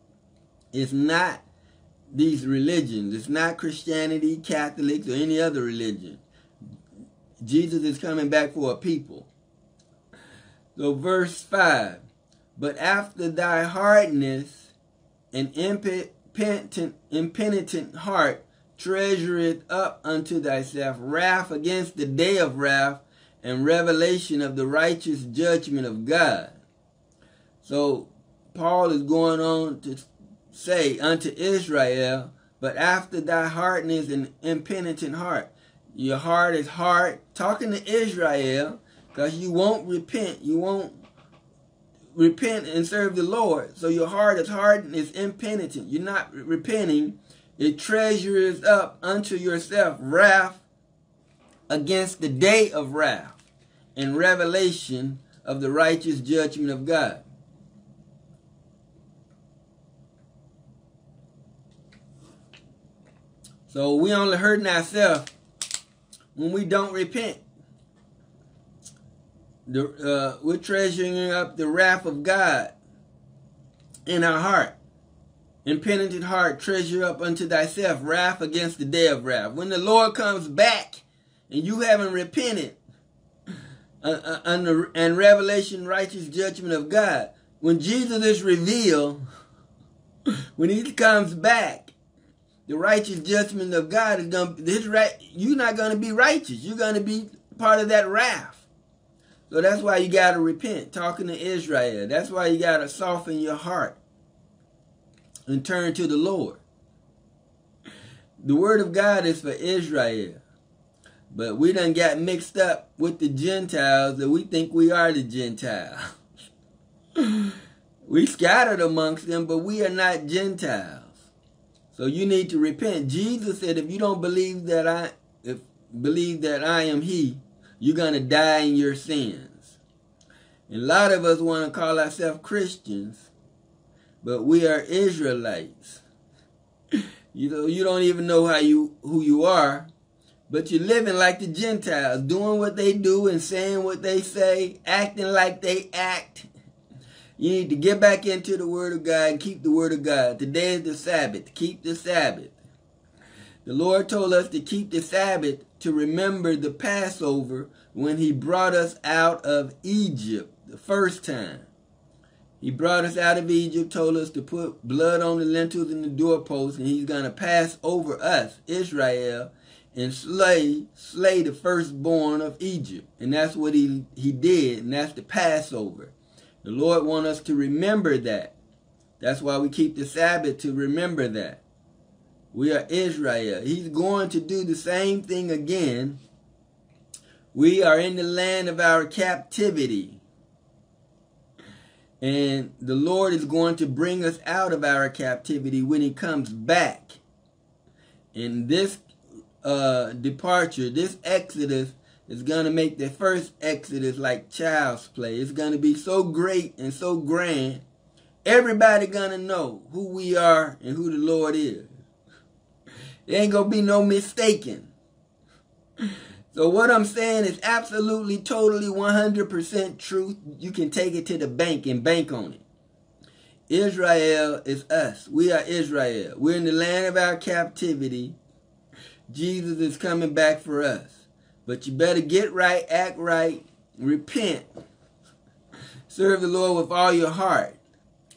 It's not these religions. It's not Christianity, Catholics, or any other religion. Jesus is coming back for a people. So, verse 5 But after thy hardness and impenitent, impenitent heart treasureth up unto thyself wrath against the day of wrath and revelation of the righteous judgment of God. So, Paul is going on to say unto Israel, but after thy hardness and impenitent heart, your heart is hard, talking to Israel, because you won't repent, you won't repent and serve the Lord. So your heart is hard and is impenitent. You're not repenting. It treasures up unto yourself wrath against the day of wrath and revelation of the righteous judgment of God. So we only hurting ourselves when we don't repent. The, uh, we're treasuring up the wrath of God in our heart. Impenitent heart, treasure up unto thyself wrath against the day of wrath. When the Lord comes back and you haven't repented, uh, uh, and revelation, righteous judgment of God, when Jesus is revealed, when he comes back, the righteous judgment of God is going to, right, you're not going to be righteous. You're going to be part of that wrath. So that's why you got to repent, talking to Israel. That's why you got to soften your heart and turn to the Lord. The word of God is for Israel. But we done got mixed up with the Gentiles that we think we are the Gentiles. we scattered amongst them, but we are not Gentiles. So you need to repent. Jesus said, if you don't believe that I, if believe that I am He, you're gonna die in your sins. And a lot of us want to call ourselves Christians, but we are Israelites. you know, you don't even know how you who you are, but you're living like the Gentiles, doing what they do and saying what they say, acting like they act. You need to get back into the Word of God and keep the Word of God. Today is the Sabbath. Keep the Sabbath. The Lord told us to keep the Sabbath to remember the Passover when He brought us out of Egypt the first time. He brought us out of Egypt, told us to put blood on the lintels and the doorposts, and He's going to pass over us, Israel, and slay slay the firstborn of Egypt. And that's what He, he did, and that's the Passover. The Lord wants us to remember that. That's why we keep the Sabbath to remember that. We are Israel. He's going to do the same thing again. We are in the land of our captivity. And the Lord is going to bring us out of our captivity when he comes back. And this uh, departure, this exodus, is going to make the first Exodus like child's play. It's going to be so great and so grand. Everybody going to know who we are and who the Lord is. There ain't going to be no mistaking. So what I'm saying is absolutely, totally, 100% truth. You can take it to the bank and bank on it. Israel is us. We are Israel. We're in the land of our captivity. Jesus is coming back for us. But you better get right, act right, repent. Serve the Lord with all your heart.